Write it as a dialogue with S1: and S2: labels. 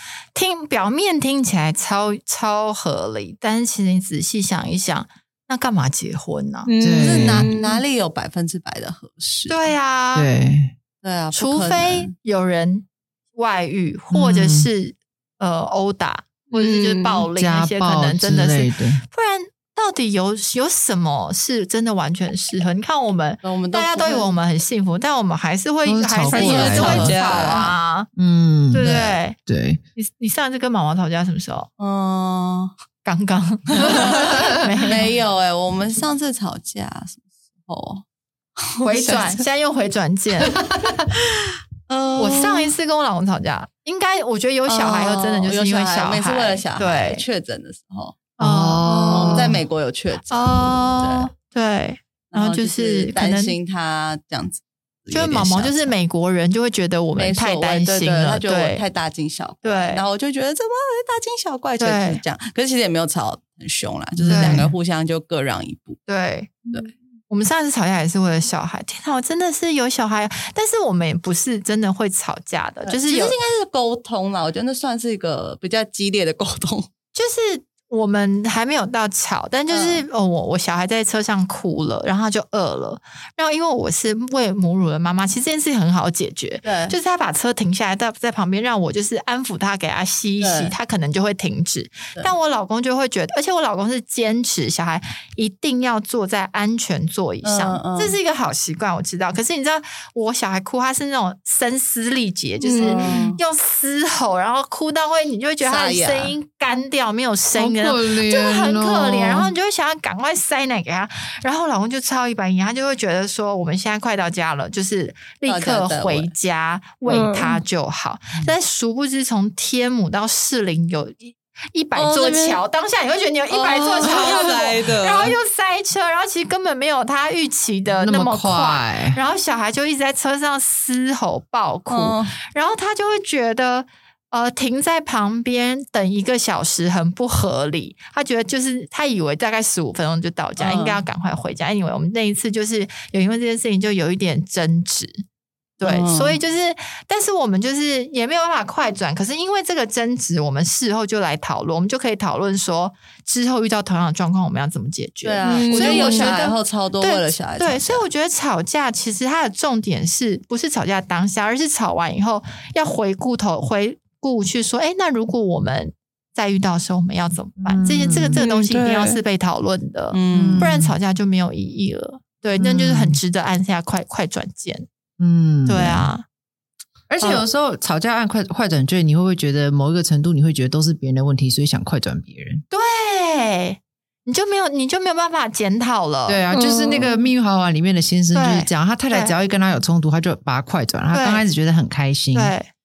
S1: 听表面听起来超超合理，但是其实你仔细想一想，那干嘛结婚呢、
S2: 嗯
S3: 对
S4: 是哪
S2: 嗯
S4: 哪里有百分之百的合适？
S1: 对啊，
S3: 对，
S4: 对啊，不
S1: 除
S4: 可能
S1: 非有人外遇，或
S3: 嗯
S1: 者是、呃殴打，或者是就是暴力那
S3: 家
S1: 些，可
S3: 暴
S1: 能
S3: 之
S1: 真的
S3: 类
S1: 是，
S3: 的。
S1: 不然到底有有什么是真的完全适合？你看我们。
S4: 我们
S1: 大家都以
S4: 不
S1: 为
S4: 会
S1: 我们很幸福，但我们还是会
S3: 都是
S1: 还
S3: 吵
S1: 是
S3: 过
S1: 也
S3: 来
S1: 是会
S2: 的
S1: 吵啊，
S3: 嗯，
S1: 对不对？
S3: 对，
S1: 你你上次跟妈妈吵架什么时候？
S4: 嗯，欸
S1: 刚 刚没有
S4: 没有哎、我们上次吵架什么时候啊？
S1: 回转，现在用回转键。
S4: 嗯
S1: 我上一次跟我老公吵架，应该我觉得有小孩后真的就是因为
S4: 哦有
S1: 小孩，
S4: 每次为了小孩
S1: 对，
S4: 确诊的时候，
S3: 哦
S4: 我们在美国有确诊，
S1: 哦，对，然后
S4: 就
S1: 就是可能
S4: 担心他这样子，
S1: 就是毛毛就是美国人就会觉得我
S4: 没
S1: 们太担心
S4: 他
S1: 了，
S4: 觉得我
S1: 对
S4: 太大惊小
S1: 对，
S4: 然后我就觉得怎么大惊小怪，就
S1: 对
S4: 是这样。可是其实也没有吵很凶啦，就是
S1: 对
S4: 两个人互相就各让一步。
S1: 对
S4: 对。
S1: 我们上次吵架也是为了小孩，天哪，我真的是有小孩，但是我们也不是真的会吵架的，就是
S4: 其实
S1: 有
S4: 应，该是沟通啦，我觉得那算是一个比较激烈的沟 通。
S1: 就是我们还没有到吵，但就是、
S4: 嗯
S1: 哦，我我小孩在车上哭了，然后他就饿了，然后因为我是喂母乳的妈妈，其实这件事情很好解决，
S4: 对
S1: 就是他把车停下来，在在旁边让我就是安抚他，给他吸一吸
S4: 对，
S1: 他可能就会停止
S4: 对。
S1: 但我老公就会觉得，而且我老公是坚持小孩一定要坐在安全座椅上，
S4: 嗯嗯
S1: 这是一个好习惯，我知道。可是你知道，我小孩哭，他是那种声嘶力竭，就是
S4: 嗯
S1: 用嘶吼，然后哭到会，你就会觉得他的
S4: 沙哑
S1: 声音干掉，没有声
S3: 好
S1: 音的那种
S3: 可
S1: 就
S3: 怜、哦，哦
S1: 是很可怜，然后你就会想要赶快塞奶给他，然后我老公就超一百眼，他就会觉得说我们现在快到家了，就是立刻回家喂他就好。但殊不知从天母到士林有一一百
S4: 哦
S1: 座
S4: 那边
S1: 桥，当下你会觉得你有一百座桥
S4: 哦
S1: 要
S4: 要塞的
S1: 然后又塞车，然后其实根本没有他预期的
S3: 那
S1: 那么
S3: 么
S1: 快。
S3: 快，
S1: 然后小孩就一直在车上嘶吼暴哭，
S4: 嗯
S1: 然后他就会觉得，呃，停在旁边等一个小时很不合理。他觉得就是他以为大概十五分钟就到家，
S4: 嗯
S1: 应该要赶快回家。因为我们那一次就是有因为这件事情就有一点争执。对，
S4: 嗯
S1: 所以就是，但是我们就是也没有办法快转。可是因为这个争执，我们事后就来讨论，我们就可以讨论说之后遇到同样的状况，我们要怎么解决。
S4: 对啊，
S2: 嗯
S4: 我觉
S1: 所
S4: 得
S1: 以我
S4: 有小
S1: 觉得
S4: 孩后超多为
S1: 对
S4: 了小孩吵架，
S1: 对，所以我觉得吵架其实它的重点是不是吵架当下，而是吵完以后要回顾头回顾去说，哎，那如果我们再遇到的时候，我们要怎么办？这些这个这个东西一定要
S2: 嗯对
S1: 是被讨论的，
S4: 嗯
S1: 不然吵架就没有意义了。对，那就是
S2: 嗯
S1: 很值得按下快快转键。
S3: 嗯，
S1: 对。啊，
S3: 而且有时候吵架按快快转券，你会不会觉得某一个程度，你会觉得都是别人的问题，所以想快转别人？
S1: 对，你就没有你就没有办法检讨了。
S3: 对啊，就是那个《命运好玩》里面的先生就是这样，他太太
S1: 对
S3: 只要一跟他有冲突，他就把他快转，他
S1: 对
S3: 刚开始觉得很开心，
S1: 对